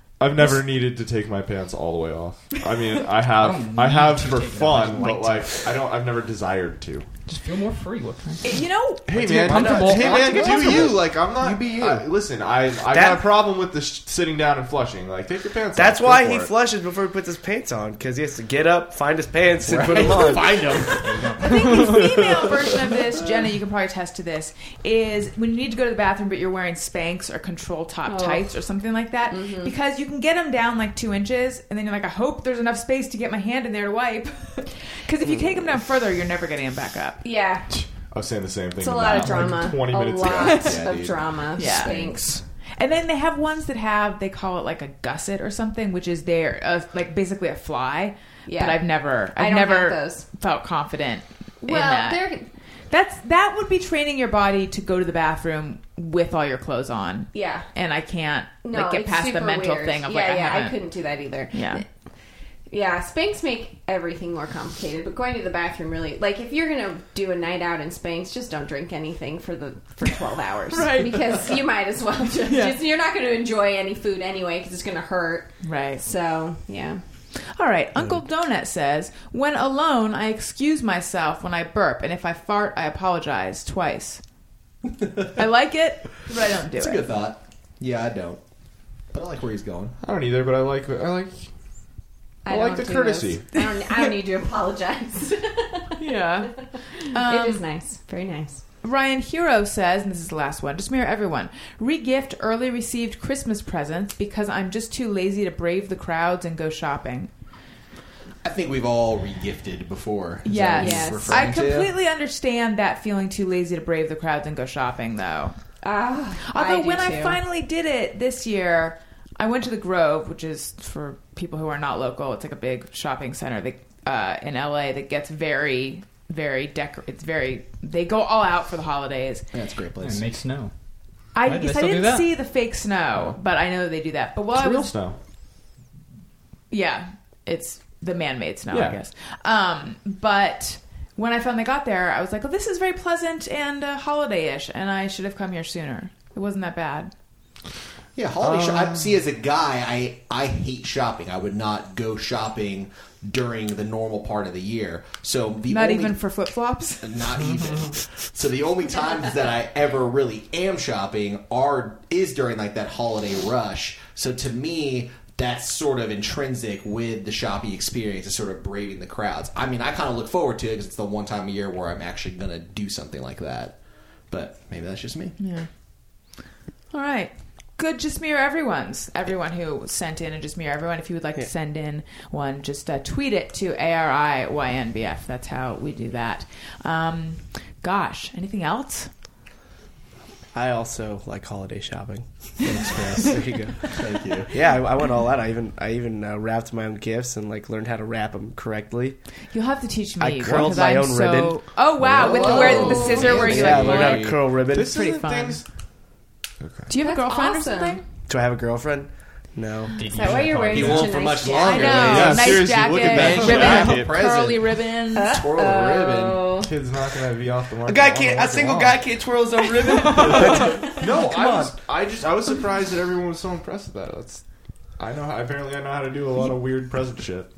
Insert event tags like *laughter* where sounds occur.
I've never needed to take my pants all the way off. I mean, *laughs* I I don't have, need I, have to for take it off. fun, I'd but like like, I don't. I've never desired to. Just feel more free. What can I say? It- you know, Hey get man, comfortable. hey I like to man, get do comfortable. you? Like, I'm not. You be you. I- listen, I, I got That- a problem with the sh- sitting down and flushing. Like, take your pants. That's off. Go why for he it. flushes before he puts his pants on because he has to get up, find his pants, and put them on. *laughs* Find them. I think the female version of this, Jenna, you can probably attest to this, is when you need to go to the bathroom but you're wearing Spanx or control top Oh. tights or something like that because you can get them down like two inches and then you're like, I hope there's enough space to get my hand in there to wipe. *laughs* Because Mm. if you take them down further, you're never getting them back up. Yeah, I was saying the same thing. it's a lot of about, like, drama. 20 a minutes ago. lot Yeah, of dude. drama. Yeah. Thanks. And then they have ones that have they call it like a gusset or something, which is their uh, like basically a fly. Yeah. But I've never, I I've don't never have those. felt confident. in Well, that. they're That's that would be training your body to go to the bathroom with all your clothes on. yeah. And I can't No, like get it's past the super mental weird. thing of yeah, like I yeah, haven't. I couldn't do that either. Yeah. Yeah, Spanx make everything more complicated, but going to the bathroom really like if you're gonna do a night out in Spanx, just don't drink anything for the *laughs* for twelve hours, Right. Because you might as well just, just- you're not gonna enjoy any food anyway because it's gonna hurt. Right. So yeah, All right. Uncle Donut says, "When alone, I excuse myself when I burp, and if I fart, I apologize *laughs* twice." I like it, but I don't do It's a it. good thought. Yeah, I don't. But I like where he's going. I don't either, but I like. I like. I like the don't do courtesy. those. I don't. I don't need to apologize. *laughs* Yeah. Um, it is nice, very nice. Ryan Hero says, and this is the last one, just mirror everyone. Regift early received Christmas presents because I'm just too lazy to brave the crowds and go shopping. I think we've all regifted before. Is that Yes. what you're Yes. referring I to? completely understand that feeling too lazy to brave the crowds and go shopping, though. Ah, Although, do when too. I finally did it this year, I went to the Grove, which is for people who are not local. It's like a big shopping center that, uh, in LA that gets very, very decor. It's very. They go all out for the holidays. Yeah, it's a great It place. makes snow. I, Right, they guess I still do didn't that? see the fake snow, but I know they do that. But while I It's real was snow. Yeah, it's the man-made snow, Yeah. I guess. Um, but when I finally got there, I was like, "Oh, this is very pleasant and uh, holiday-ish," and I should have come here sooner. It wasn't that bad. Yeah, holiday shop. I see as a guy, I I hate shopping. I would not go shopping during the normal part of the year. So the Not only, even for flip-flops. *laughs* not even. so the only times that I ever really am shopping are is during like that holiday rush. So to me, that's sort of intrinsic with the shopping experience is sort of braving the crowds. I mean, I kind of look forward to it because it's the one time a year where I'm actually going to do something like that. But maybe that's just me. Yeah. All right. Good Just Mirror Everyone's. Everyone who sent in a Just Mirror Everyone, if you would like to send in one, just uh, tweet it to ARIYNBF. That's how we do that. Um, gosh, anything else? *laughs* I also like holiday shopping. Thanks, Chris. There you go. Thank you. Yeah, I, I went all out. I even I even uh, wrapped my own gifts and like learned how to wrap them correctly. You'll have to teach me. I curled because my I'm own so... ribbon. Oh wow, with the, where the scissor where you yeah, I like. learned pull how it. to curl ribbon. This pretty is fun. things. Do you have That's a girlfriend awesome. or something? Do I have a girlfriend? No. Is that why you're wearing He such won't a for nice much longer. I know. Yeah, nice seriously, jacket, look at that ribbon, jacket. curly ribbons. Uh. Twirl the ribbon. Oh. *laughs* Kid's not gonna be off the market. A guy all can't. night A single long. guy can't twirl his own ribbon. No, I was. I just. I was surprised that everyone was so impressed with that. That's. I know. How, apparently, I know how to do a lot of weird present shit.